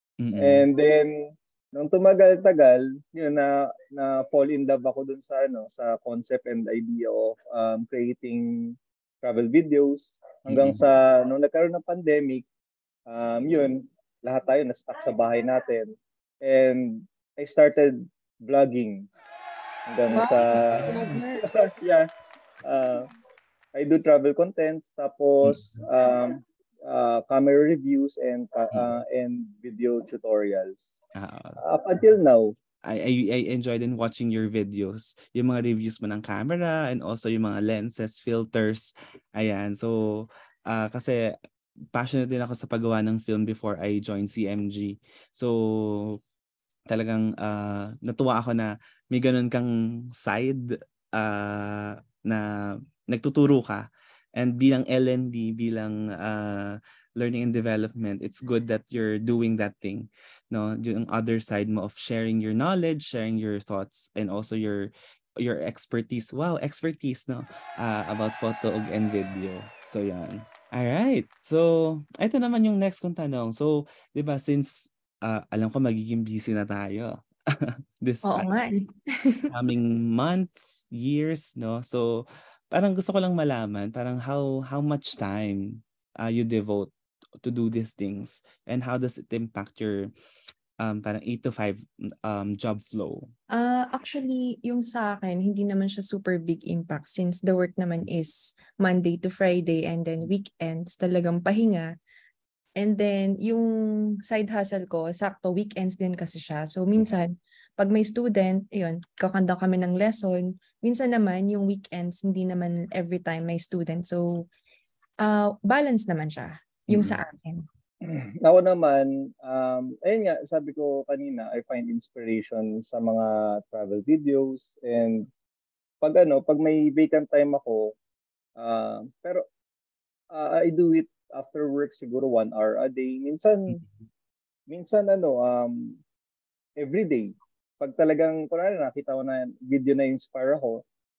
Mm-mm. And then, nung tumagal-tagal, yun, na, na fall in love ako dun sa, ano, sa concept and idea of um, creating travel videos. Hanggang Mm-mm. sa, nung nagkaroon ng pandemic, um, yun, lahat tayo na-stuck sa bahay natin. And I started vlogging hanggang Wow. sa, yeah, uh, I do travel contents tapos um uh, camera reviews and uh, and video tutorials. Uh, Up until now, I, I I enjoyed in watching your videos. Yung mga reviews mo ng camera and also yung mga lenses, filters. Ayan. So, uh, kasi passionate din ako sa paggawa ng film before I joined CMG. So, talagang uh, natuwa ako na may ganun kang side uh, na nagtuturo ka. And bilang LND, bilang uh, learning and development, it's good that you're doing that thing. No, yung other side mo of sharing your knowledge, sharing your thoughts, and also your your expertise. Wow, expertise, no? Uh, about photo and video. So, yan. All right. So, ito naman yung next kong tanong. So, di ba, since uh, alam ko magiging busy na tayo. this Oo nga. Eh. coming months, years, no? So, parang gusto ko lang malaman, parang how how much time uh, you devote to do these things and how does it impact your um, parang 8 to 5 um, job flow? Uh, actually, yung sa akin, hindi naman siya super big impact since the work naman is Monday to Friday and then weekends talagang pahinga. And then, yung side hustle ko, sakto, weekends din kasi siya. So, minsan, pag may student, yun, kakanda kami ng lesson. Minsan naman, yung weekends, hindi naman every time may student. So, uh, balance naman siya yung mm-hmm. sa akin? Ako naman, um, ayun nga, sabi ko kanina, I find inspiration sa mga travel videos and pag ano, pag may vacant time ako, uh, pero uh, I do it after work siguro one hour a day. Minsan, mm-hmm. minsan ano, um, every day. Pag talagang, kunwari nakita ko na video na inspire ako,